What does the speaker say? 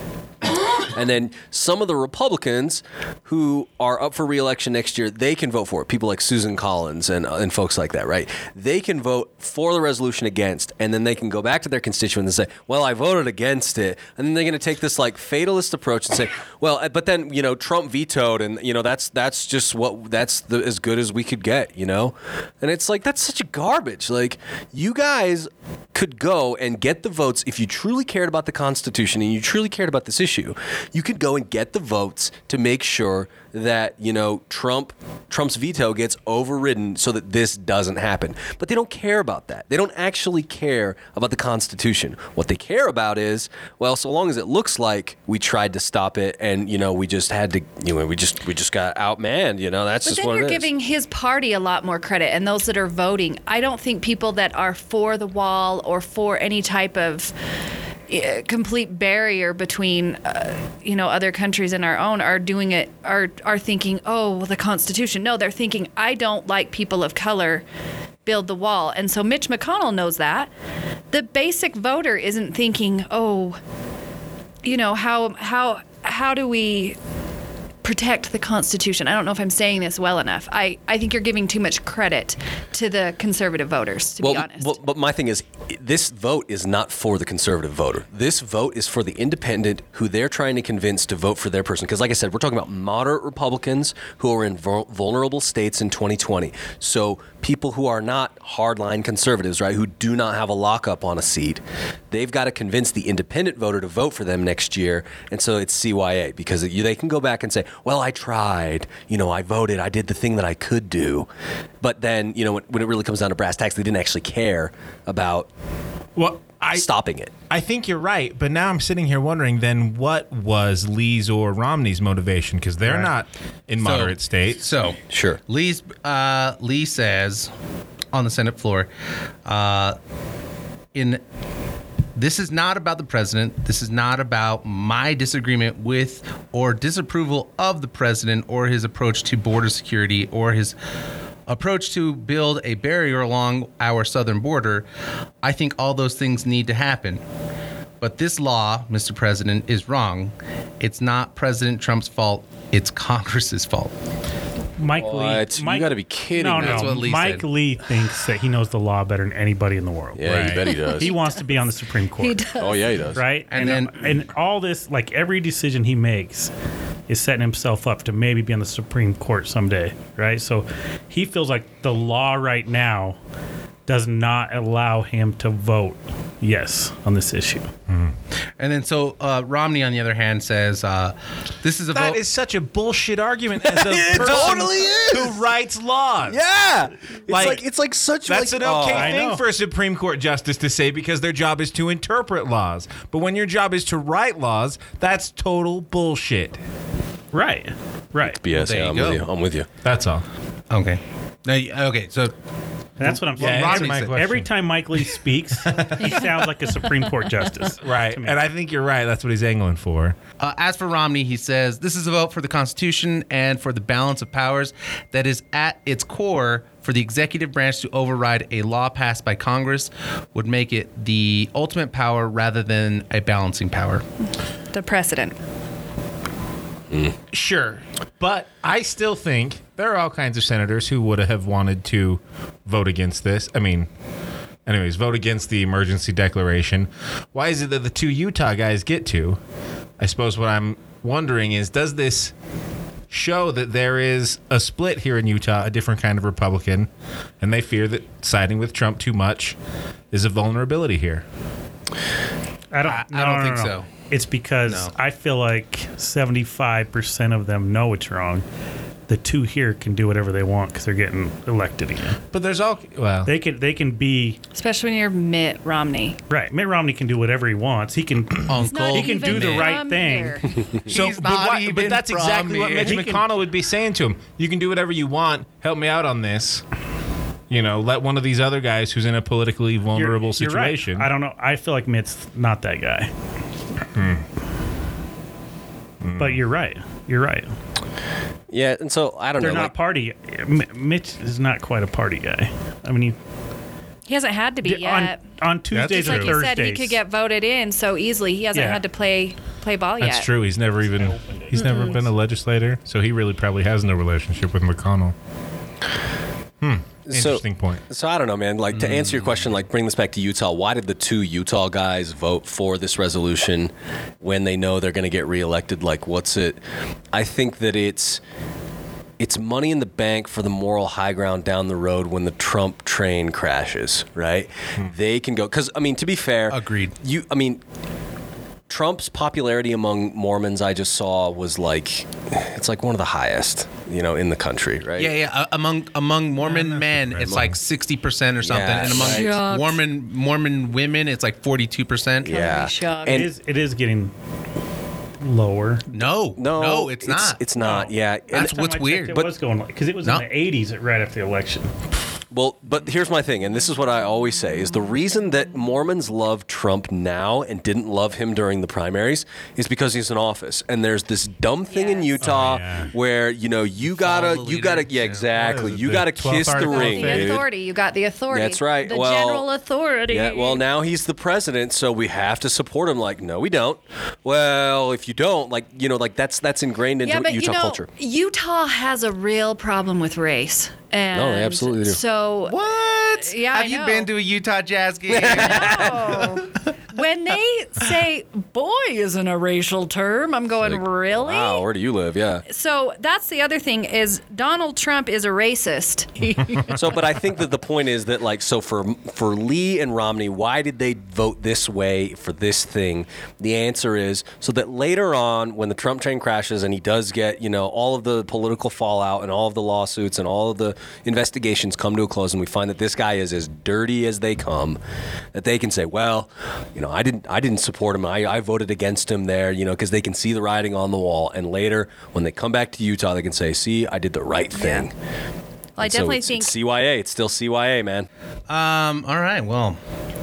And then some of the Republicans who are up for reelection next year, they can vote for it. People like Susan Collins and, uh, and folks like that, right? They can vote for the resolution against, and then they can go back to their constituents and say, well, I voted against it. And then they're going to take this like fatalist approach and say, well, uh, but then, you know, Trump vetoed, and, you know, that's that's just what that's the, as good as we could get, you know? And it's like, that's such a garbage. Like, you guys could go and get the votes if you truly cared about the Constitution and you truly cared about this issue. You could go and get the votes to make sure that you know Trump Trump's veto gets overridden so that this doesn't happen. But they don't care about that. They don't actually care about the Constitution. What they care about is well, so long as it looks like we tried to stop it and you know we just had to you know we just we just got outmanned. You know that's But just then what you're it is. giving his party a lot more credit and those that are voting. I don't think people that are for the wall or for any type of uh, complete barrier between uh, you know other countries and our own are doing it are are thinking oh well the constitution no they're thinking i don't like people of color build the wall and so mitch mcconnell knows that the basic voter isn't thinking oh you know how how how do we protect the Constitution. I don't know if I'm saying this well enough. I, I think you're giving too much credit to the conservative voters, to well, be honest. well, but my thing is, this vote is not for the conservative voter. This vote is for the independent who they're trying to convince to vote for their person. Because, like I said, we're talking about moderate Republicans who are in vul- vulnerable states in 2020. So, people who are not hardline conservatives, right, who do not have a lockup on a seat, they've got to convince the independent voter to vote for them next year. And so it's CYA because you, they can go back and say, well, I tried, you know, I voted, I did the thing that I could do. But then, you know, when, when it really comes down to brass tacks, they didn't actually care about Well, I stopping it. I think you're right, but now I'm sitting here wondering then what was Lee's or Romney's motivation because they're not in moderate state. So Sure. Lee's uh, Lee says on the Senate floor, uh, in this is not about the president. This is not about my disagreement with or disapproval of the president or his approach to border security or his approach to build a barrier along our southern border. I think all those things need to happen. But this law, Mr. President, is wrong. It's not President Trump's fault. It's Congress's fault. Mike What? Lee. You Mike, gotta be kidding No, me. no. That's what Lee Mike said. Lee thinks that he knows the law better than anybody in the world. Yeah, you Right. bet he does. He wants to be on the Supreme Court. he does. oh, yeah, he does. Right? And then- and all this, like every decision he makes is setting himself up to maybe be on the Supreme Court someday, right? So he feels like the law right now does not allow him to vote yes on this issue. And then so uh, Romney, on the other hand, says uh, this is a That vote. is such a bullshit argument as a It person totally is. who writes laws. Yeah. It's Like- like, it's like such That's like, oh, an okay I thing know. for a Supreme Court justice to say because their job is to interpret laws. But when your job is to write laws, that's total bullshit. Right. Right. BS. There yeah, you I'm go. with you. I'm with you. That's all. okay. No, you- okay. So And that's what I'm saying. Romney answer my said- question. Every time Mike Lee speaks, he sounds like a Supreme Court justice. Right. to me. And I think you're right. That's what he's angling for. uh, as for Romney, he says this is a vote for the Constitution and for the balance of powers that is at its core for the executive branch to override a law passed by Congress would make it the ultimate power rather than a balancing power. The precedent. Sure. But I still think there are all kinds of senators who would have wanted to vote against this. I mean, anyways, vote against the emergency declaration. Why is it that the two Utah guys get to? I suppose what I'm wondering is does this show that there is a split here in Utah, a different kind of Republican, and they fear that siding with Trump too much is a vulnerability here. I don't. I- I no, don't no, think no. so. It's because No. I feel like seventy-five percent of them know it's wrong. The two here can do whatever they want because they're getting elected again. But there's all well, They can. They can be Especially when you're Mitt Romney. right. Mitt Romney can do whatever he wants. He can. Uncle He can do the Mitt. right from thing. here. so He's but, not why- but even that's from exactly what here. Mitch He can- McConnell would be saying to him. You can do whatever you want. Help me out on this. You know, let one of these other guys who's in a politically You're- vulnerable you're right. situation. I don't know. I feel like Mitt's not that guy. Hmm. But you're right. You're right. Yeah, and so I don't They're know. not like- party. M- Mitch is not quite a party guy. I mean, He hasn't had to be he, yet. on on Tuesdays Just like or you Thursdays, said, he could get voted in so easily. He hasn't Yeah. had to play play ball yet. That's true. He's never even he's never been a legislator, so he really probably has no relationship with McConnell. Hmm. so, Interesting point. So I don't know, man. Like to answer your question, like bring this back to Utah. Why did the two Utah guys vote for this resolution when they know they're going to get reelected? Like, what's it? I think that it's it's money in the bank for the moral high ground down the road when the Trump train crashes. Right? They can go because I mean, to be fair, Agreed. You, I mean, Trump's popularity among Mormons, I just saw was like it's like one of the highest, you know, in the country. Right? Yeah, yeah. Uh, among among Mormon men, it's like sixty percent or something, Yeah, and among right. Shucks. Mormon Mormon women, it's like forty two percent. Yeah. shocked. It And is. It is getting lower. No, No, no, no, it's, not. It's not. Yeah. And- That's Last time what's I checked, weird, It but- was going because it was No. in the '80s, right after the election. well, but here's my thing, and this is what I always say: is the reason that Mormons love Trump now and didn't love him during the primaries is because he's in office, and there's this dumb thing in Oh, Yes. Utah yeah. where you know you gotta, the you gotta, leader, yeah, yeah. exactly, Yeah, you the gotta 12th kiss the article ring, the dude. authority. You got the authority. That's right. The Well- general authority. Yeah, well, now he's the president, so we have to support him. Like, no, we don't. Well, if you don't, like, you know, like that's that's ingrained into yeah, but Utah you know, culture. Utah has a real problem with race. And No, they absolutely do. So what? Yeah, Have I you know. been to a Utah Jazz game? No. oh, when they say boy isn't a racial term, I'm going, Like, really? Wow, where do you live? Yeah. So that's the other thing is Donald Trump is a racist. So, but I think that the point is that, like, so for for Lee and Romney, why did they vote this way for this thing? The answer is so that later on, when the Trump train crashes and he does get, you know, all of the political fallout and all of the lawsuits and all of the investigations come to a close, and we find that this guy is as dirty as they come, that they can say, well, you know, I didn't I didn't support him, I, I voted against him there, you know, because they can see the writing on the wall, and later when they come back to Utah, they can say, see, I did the right thing. Well, I So definitely it's- think it's CYA. It's still CYA, man. um. All right. Well,